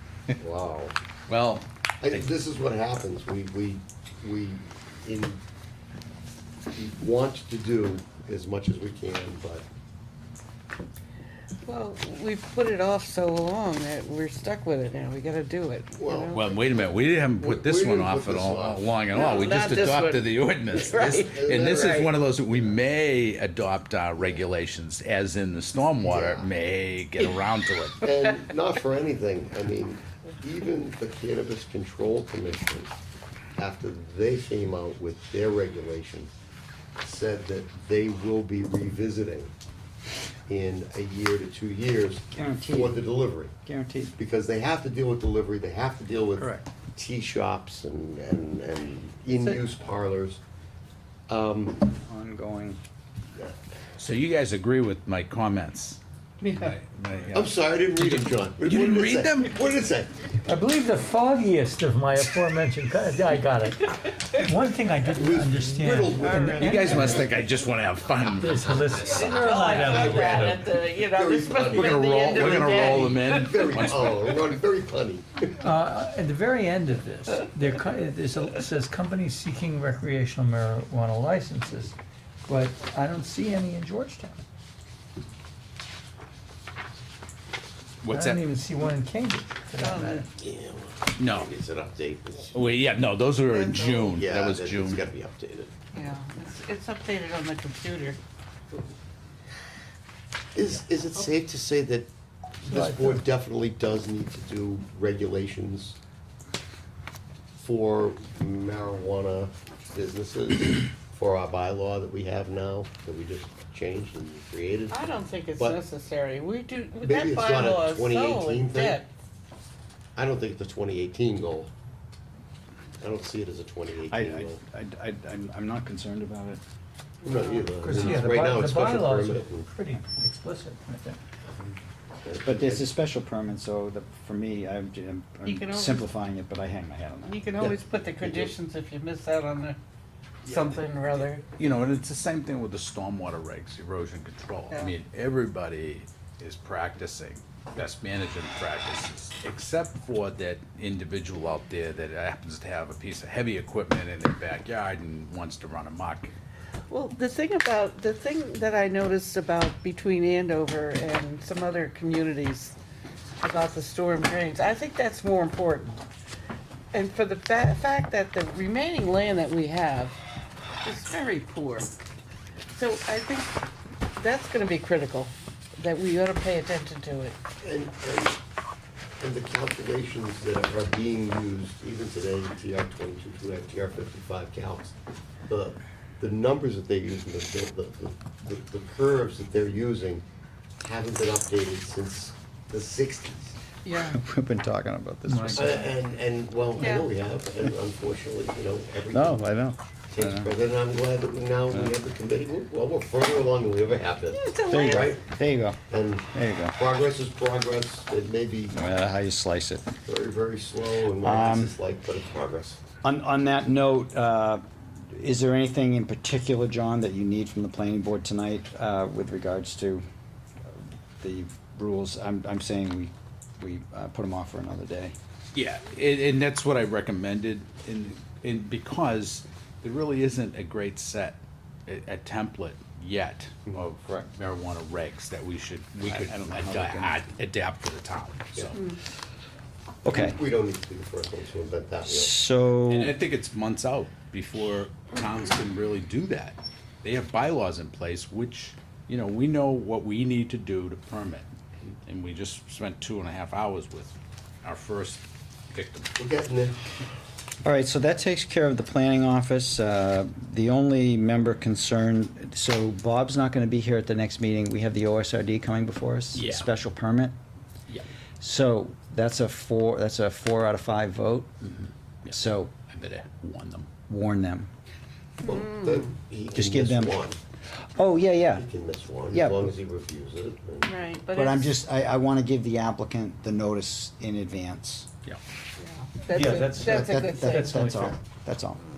Wow. Well, I, this is what happens. We, we, we, in, we want to do as much as we can, but Well, we've put it off so long that we're stuck with it now, we gotta do it, you Well- know? well, wait a minute, we haven't We- put this we one didn't off put at this all, off. long at No, all, we not just this adopted one. the ordinance. Right. This- And this is Right. one of those, that we may adopt our regulations, as in the stormwater Yeah. may get around to it. And not for anything, I mean, even the Cannabis Control Commission, after they came out with their regulation, said that they will be revisiting in a year to two years for Guaranteed. the delivery. Guaranteed. Because they have to deal with delivery, they have to deal with Correct. tea shops and, and, and in-use parlors. Ongoing. So you guys agree with my comments? I My, uh, I'm sorry, I didn't read them, John. What didn't did it read say? them? What did it say? I believe the foggiest of my aforementioned, co- I got it. One thing I It didn't was riddled understand with- You guys must think I just wanna have fun. is the list. Well, I heard that at the, you know, this must be We're at the gonna roll, end of we're the gonna roll day. them in. Very, oh, Ron, very punny. Uh, At the very end of this, there co- there's a- it says companies seeking recreational marijuana licenses, but I don't see any in Georgetown. I What's don't that? even see one in Cambridge, for Oh, that matter. Yeah, No, well, it's an update. It's- well, yeah, no, those were in June, Yeah, that was it's- June. It's gotta be updated. Yeah, it's- it's updated on the computer. Is, is it safe to say that this Right. board definitely does need to do regulations for marijuana businesses, for our bylaw that we have now, that we just changed and created? I don't think it's But- necessary, we do, that Maybe it's not a bylaw is so 2018 in thing. depth. I don't think the twenty eighteen goal. I don't see it as a twenty I, eighteen goal. I, I, I'm- I'm not concerned about it. I'm not either. Because, yeah, the Right now, by- the it's special bylaws are permit and- pretty explicit, I think. But there's a special permit, so the, for me, I'm, I'm- You can I'm always- simplifying it, but I hang my hat on You that. can always put the conditions if you miss out on the, something or other. You know, and it's the same thing with the stormwater regs, erosion control. I Yeah. mean, everybody is practicing best management practices, except for that individual out there that happens to have a piece of heavy equipment in their backyard and wants to run amok. Well, the thing about, the thing that I noticed about between Andover and some other communities about the storm drains, I think that's more important. And for the fa- fact that the remaining land that we have is very poor. So I think that's gonna be critical, that we ought to pay attention to it. And, and, and the calculations that are being used even today, TR twenty-two, two, TR fifty-five counts, the, the numbers that they use, and the, the, the- the, the curves that they're using haven't been updated since the sixties. Uh, Yeah. We've been talking about this. for- And, and, well, I Yeah. know we have, and unfortunately, you know, No, I everything know. I takes know. precedent, and I'm glad that we now, we have the committee, We're- well, we're further along than we ever have been. It's a There you land, go, there you go. And There you go. progress is progress, it may be No matter Uh, how you slice it. Very, very slow and what Um, this is like, but it's progress. On, on that note, uh, is there anything in particular, John, that you need from the planning board tonight, uh, with regards to uh, the rules? I'm, I'm saying we, we, uh, put them off for another day. Yeah, and, and that's what I recommended, and, and because there really isn't a great set, a, a template yet of Mm-hmm. Correct. marijuana regs that we should, we I- could I don't know how they ad- adapt to the town, so. Okay, We don't need to be the first ones to invent that wheel. so. And I think it's months out before towns can really do that. They have bylaws in place, which, you know, we know what we need to do to permit. And we just spent two and a half hours with our first victim. We're getting there. All right, so that takes care of the planning office. Uh, The only member concerned, so Bob's not going to be here at the next meeting. We have the OSRD coming before us. Yeah. Special permit. Yeah. So that's a four, that's a four out of five vote. Yeah. So I better warn them. warn them. Well, that- he can Just give miss them- one. Oh, yeah, yeah. He can miss one, Yeah. as long as he reviews it. and- right, but But I'm it's- just, I, I want to give the applicant the notice in advance. Yeah. That's Yeah, a, that's- that's a That- good that- thing, that's- only That's all, fair. that's all.